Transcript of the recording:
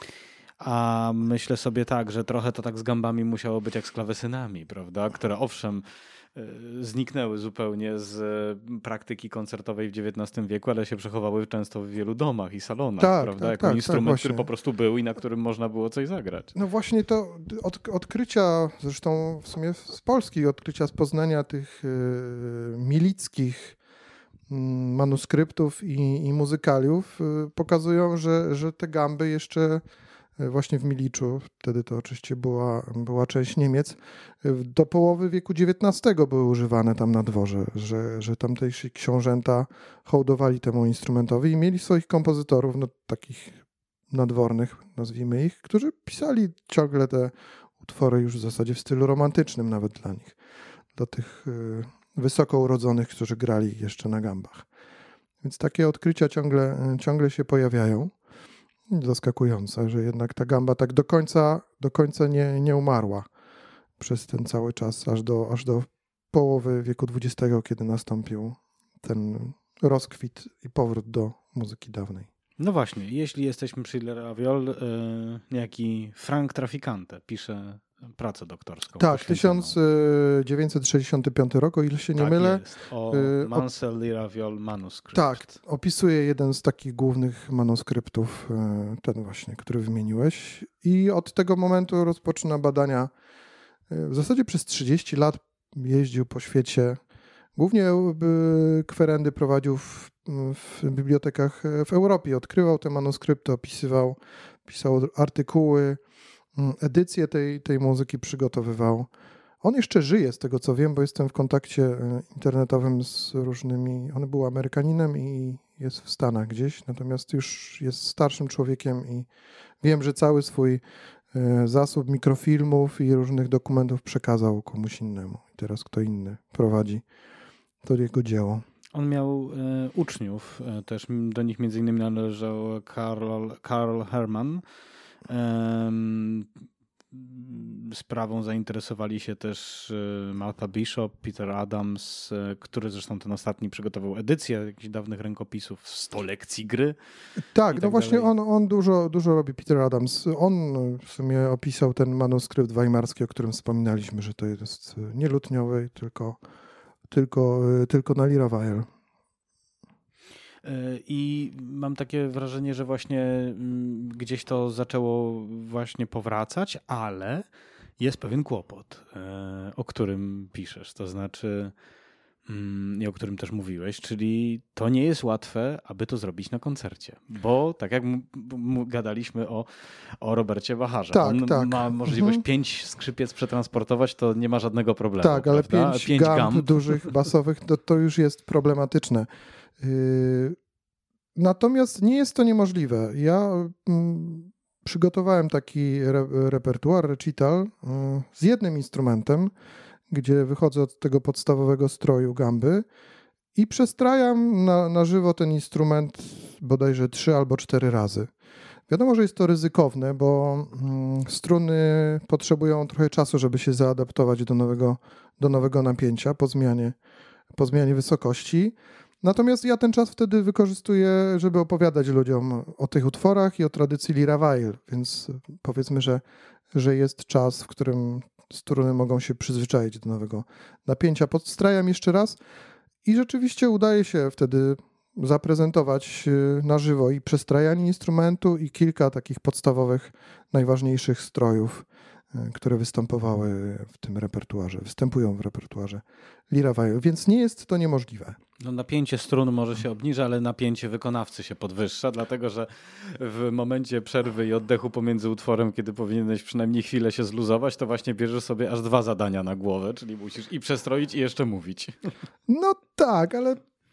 A myślę sobie tak, że trochę to tak z gambami musiało być jak z klawesynami, prawda? Które owszem e, zniknęły zupełnie z e, praktyki koncertowej w XIX wieku, ale się przechowały często w wielu domach i salonach, Tak, prawda? tak, jako tak, tak, instrument, który właśnie. po prostu był i na którym można było coś zagrać. No właśnie to od, odkrycia, zresztą w sumie z Polski, odkrycia z Poznania tych y, milickich manuskryptów i, i muzykaliów y, pokazują, że, że te gamby jeszcze y, właśnie w Miliczu, wtedy to oczywiście była, była część Niemiec, y, do połowy wieku XIX były używane tam na dworze, że, że tamtejsi książęta hołdowali temu instrumentowi i mieli swoich kompozytorów, no takich nadwornych, nazwijmy ich, którzy pisali ciągle te utwory już w zasadzie w stylu romantycznym nawet dla nich, dla tych wysoko urodzonych, którzy grali jeszcze na gambach. Więc takie odkrycia ciągle, ciągle się pojawiają. Zaskakujące, że jednak ta gamba tak do końca, do końca nie, nie umarła przez ten cały czas, aż do, aż do połowy wieku XX, kiedy nastąpił ten rozkwit i powrót do muzyki dawnej. No właśnie, jeśli jesteśmy przy Raviol, yy, niejaki Frank Traficante pisze pracę doktorską. Tak, 1965 rok, o ile się nie tak mylę. Jest. O Mansell Liraviol Manuscript. Tak, opisuje jeden z takich głównych manuskryptów, ten właśnie, który wymieniłeś. I od tego momentu rozpoczyna badania. W zasadzie przez 30 lat jeździł po świecie. Głównie kwerendy prowadził w, w bibliotekach w Europie. Odkrywał te manuskrypty, opisywał, pisał artykuły edycję tej, tej muzyki przygotowywał. On jeszcze żyje, z tego co wiem, bo jestem w kontakcie e, internetowym z różnymi. On był Amerykaninem i jest w Stanach gdzieś, natomiast już jest starszym człowiekiem i wiem, że cały swój e, zasób mikrofilmów i różnych dokumentów przekazał komuś innemu. I teraz kto inny prowadzi to jego dzieło. On miał e, uczniów, też do nich między innymi należał Karl, Karl Hermann, Sprawą zainteresowali się też e, Martha Bishop, Peter Adams, e, który zresztą ten ostatni przygotował edycję jakichś dawnych rękopisów, 100 lekcji gry. Tak, no tak właśnie on, on dużo, dużo robi, Peter Adams. On w sumie opisał ten manuskrypt weimarski, o którym wspominaliśmy, że to jest nie lutniowy, tylko, tylko, e, tylko na Lira Weill. E, I mam takie wrażenie, że właśnie mm, gdzieś to zaczęło właśnie powracać, ale jest pewien kłopot, e, o którym piszesz. To znaczy, mm, i o którym też mówiłeś, czyli to nie jest łatwe, aby to zrobić na koncercie. Bo tak jak gadaliśmy o, o Robercie Wacharze, tak, on tak. ma możliwość mhm. pięć skrzypiec przetransportować, to nie ma żadnego problemu. Tak, ale pięć, pięć gam, dużych basowych to, to już jest problematyczne. Yy, natomiast nie jest to niemożliwe. Ja mm, przygotowałem taki re repertuar, recital yy, z jednym instrumentem, gdzie wychodzę od tego podstawowego stroju gamby i przestrajam na, na żywo ten instrument bodajże trzy albo cztery razy. Wiadomo, że jest to ryzykowne, bo mm, struny potrzebują trochę czasu, żeby się zaadaptować do nowego, do nowego napięcia po zmianie, po zmianie wysokości. Natomiast ja ten czas wtedy wykorzystuję, żeby opowiadać ludziom o tych utworach i o tradycji Lira Weil, więc powiedzmy, że, że jest czas, w którym struny mogą się przyzwyczaić do nowego napięcia. Podstrajam jeszcze raz i rzeczywiście udaje się wtedy zaprezentować y, na żywo i przestrajanie instrumentu i kilka takich podstawowych, najważniejszych strojów, które występowały w tym repertuarze, występują w repertuarze Lira Weil, więc nie jest to niemożliwe. No, napięcie strun może się obniża, ale napięcie wykonawcy się podwyższa, dlatego że w momencie przerwy i oddechu pomiędzy utworem, kiedy powinieneś przynajmniej chwilę się zluzować, to właśnie bierzesz sobie aż dwa zadania na głowę, czyli musisz i przestroić, i jeszcze mówić. No tak, ale